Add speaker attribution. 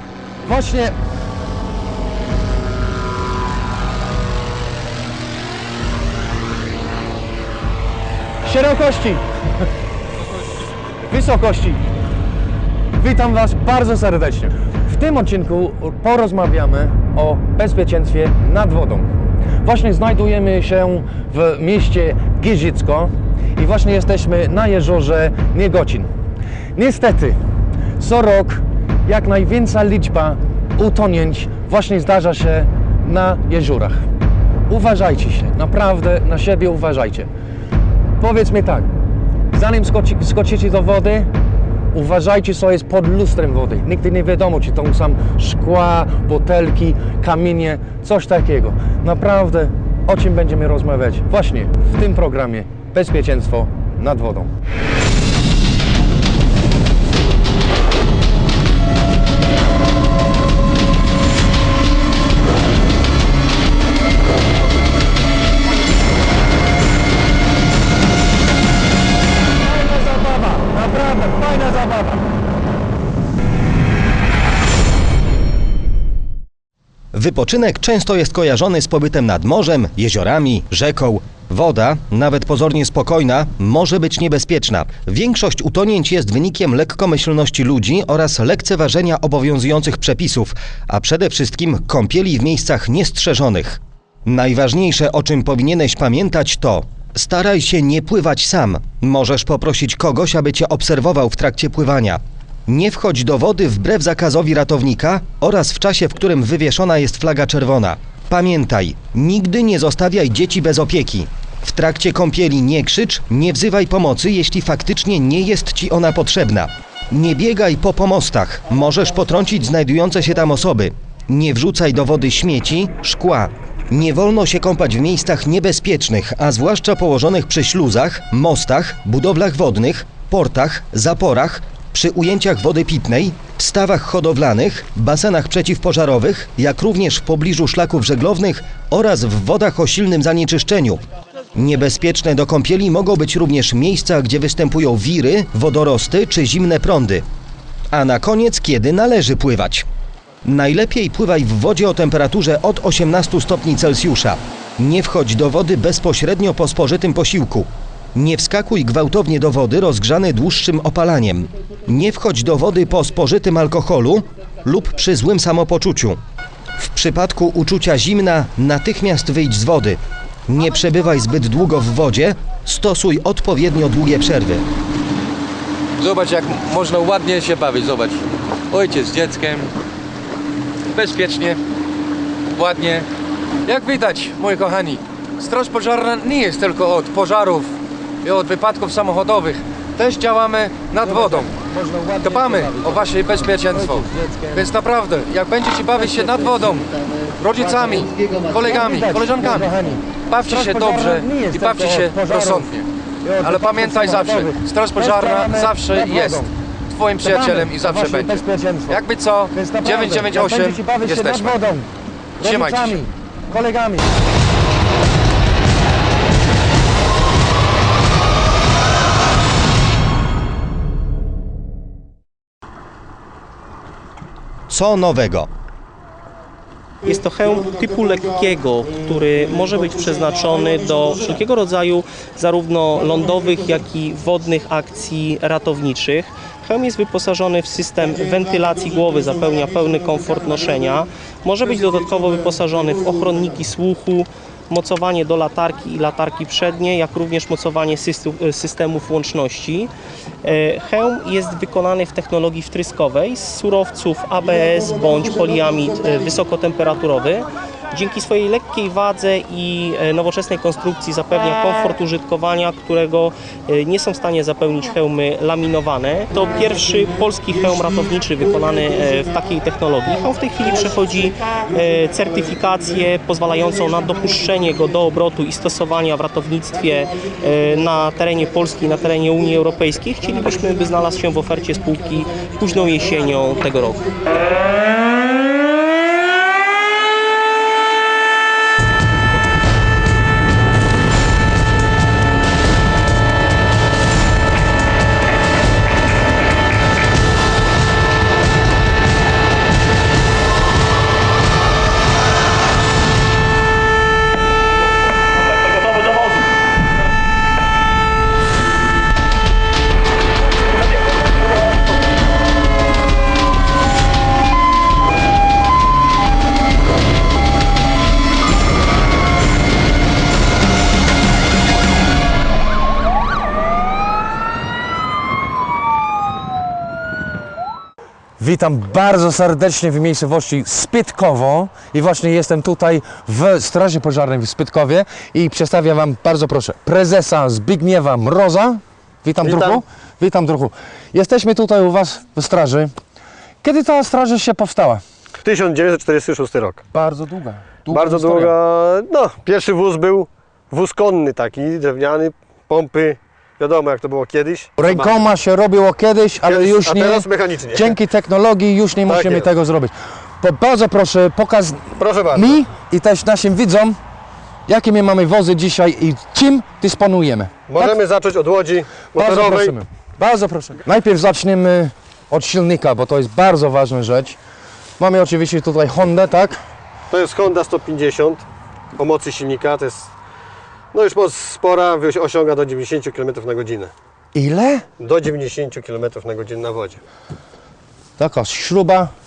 Speaker 1: Właśnie szerokości, wysokości. Witam Was bardzo serdecznie. Tym odcinku porozmawiamy o bezpieczeństwie nad wodą. Właśnie znajdujemy się w mieście Giżycko i właśnie jesteśmy na jeziorze Niegocin. Niestety, co rok jak największa liczba utonięć właśnie zdarza się na jeziorach. Uważajcie się, naprawdę na siebie uważajcie. Powiedz mi tak, zanim skoci, skoczycie do wody, uważajcie co jest pod lustrem wody. Nigdy nie wiadomo, czy to są szkła, butelki, kamienie, coś takiego. Naprawdę o czym będziemy rozmawiać właśnie w tym programie Bezpieczeństwo nad wodą.
Speaker 2: Wypoczynek często jest kojarzony z pobytem nad morzem, jeziorami, rzeką. Woda, nawet pozornie spokojna, może być niebezpieczna. Większość utonięć jest wynikiem lekkomyślności ludzi oraz lekceważenia obowiązujących przepisów, a przede wszystkim kąpieli w miejscach niestrzeżonych. Najważniejsze, o czym powinieneś pamiętać, to staraj się nie pływać sam. Możesz poprosić kogoś, aby cię obserwował w trakcie pływania. Nie wchodź do wody wbrew zakazowi ratownika oraz w czasie, w którym wywieszona jest flaga czerwona. Pamiętaj, nigdy nie zostawiaj dzieci bez opieki. W trakcie kąpieli nie krzycz, nie wzywaj pomocy, jeśli faktycznie nie jest ci ona potrzebna. Nie biegaj po pomostach, możesz potrącić znajdujące się tam osoby. Nie wrzucaj do wody śmieci, szkła. Nie wolno się kąpać w miejscach niebezpiecznych, a zwłaszcza położonych przy śluzach, mostach, budowlach wodnych, portach, zaporach, przy ujęciach wody pitnej, stawach hodowlanych, basenach przeciwpożarowych, jak również w pobliżu szlaków żeglownych oraz w wodach o silnym zanieczyszczeniu. Niebezpieczne do kąpieli mogą być również miejsca, gdzie występują wiry, wodorosty czy zimne prądy. A na koniec, kiedy należy pływać. Najlepiej pływaj w wodzie o temperaturze od 18 stopni Celsjusza. Nie wchodź do wody bezpośrednio po spożytym posiłku. Nie wskakuj gwałtownie do wody rozgrzany dłuższym opalaniem. Nie wchodź do wody po spożytym alkoholu lub przy złym samopoczuciu. W przypadku uczucia zimna natychmiast wyjdź z wody. Nie przebywaj zbyt długo w wodzie, stosuj odpowiednio długie przerwy.
Speaker 3: Zobacz jak można ładnie się bawić, zobacz. Ojciec z dzieckiem. Bezpiecznie, ładnie. Jak widać, moi kochani, Straż Pożarna nie jest tylko od pożarów i od wypadków samochodowych. Też działamy nad wodą.
Speaker 1: Ładnie
Speaker 3: Dbamy o wasze bezpieczeństwo. Więc naprawdę, jak będziecie bawić się nad wodą, rodzicami, kolegami, koleżankami, bawcie się dobrze i bawcie
Speaker 1: tylko
Speaker 3: się rozsądnie. Ale pamiętaj zawsze. Straż Pożarna zawsze jest. Twoim przyjacielem i zawsze będzie. Jakby co,
Speaker 1: Więc naprawdę, jak
Speaker 3: 998
Speaker 1: będziecie bawić się
Speaker 3: jesteśmy. Trzymajcie się.
Speaker 1: kolegami.
Speaker 2: Co nowego?
Speaker 4: Jest to hełm typu lekkiego, który może być przeznaczony do wszelkiego rodzaju zarówno lądowych, jak i wodnych akcji ratowniczych. Hełm jest wyposażony w system wentylacji głowy, zapewnia pełny komfort noszenia. Może być dodatkowo wyposażony w ochronniki słuchu, mocowanie do latarki i latarki przedniej, jak również mocowanie systemów łączności. E, Hełm jest wykonany w technologii wtryskowej z surowców ABS bądź poliamid e, wysokotemperaturowy. Dzięki swojej lekkiej wadze i e, nowoczesnej konstrukcji zapewnia komfort użytkowania, którego e, nie są w stanie zapełnić hełmy laminowane. To pierwszy polski hełm ratowniczy wykonany e, w takiej technologii. Hełm w tej chwili przechodzi certyfikację pozwalającą na dopuszczenie go do obrotu i stosowania w ratownictwie na terenie Polski, na terenie Unii Europejskiej. Chcielibyśmy, by znalazł się w ofercie spółki późną jesienią tego roku.
Speaker 1: Witam bardzo serdecznie w miejscowości Spytkowo i właśnie jestem tutaj w Straży Pożarnej w Spytkowie i przedstawiam Wam, bardzo proszę, prezesa Zbigniewa Mroza. Witam,
Speaker 5: Witam.
Speaker 1: druhu. Witam druhu. Jesteśmy tutaj u Was w straży. Kiedy ta straż się powstała?
Speaker 5: 1946 rok.
Speaker 1: Bardzo długa. długa
Speaker 5: Bardzo
Speaker 1: historia.
Speaker 5: długa. No, pierwszy wóz był wóz konny taki, drewniany, pompy. Wiadomo jak to było kiedyś.
Speaker 1: Rękoma się robiło kiedyś, ale
Speaker 5: Kiedyś,
Speaker 1: już nie.
Speaker 5: teraz mechanicznie.
Speaker 1: Dzięki technologii już nie
Speaker 5: Tak
Speaker 1: musimy
Speaker 5: jest.
Speaker 1: tego zrobić. Po, bardzo proszę, pokaż
Speaker 5: Proszę bardzo.
Speaker 1: mi i też naszym widzom, jakie my mamy wozy dzisiaj i czym dysponujemy.
Speaker 5: Możemy zacząć od łodzi
Speaker 1: Bardzo
Speaker 5: motorowej.
Speaker 1: prosimy. Bardzo proszę. Najpierw zaczniemy od silnika, bo to jest bardzo ważna rzecz. Mamy oczywiście tutaj Hondę, tak?
Speaker 5: To jest Honda 150 o mocy silnika. To jest no już moc spora, osiąga do 90 km na godzinę.
Speaker 1: Ile?
Speaker 5: Do 90 km na godzinę na wodzie.
Speaker 1: Taka śruba,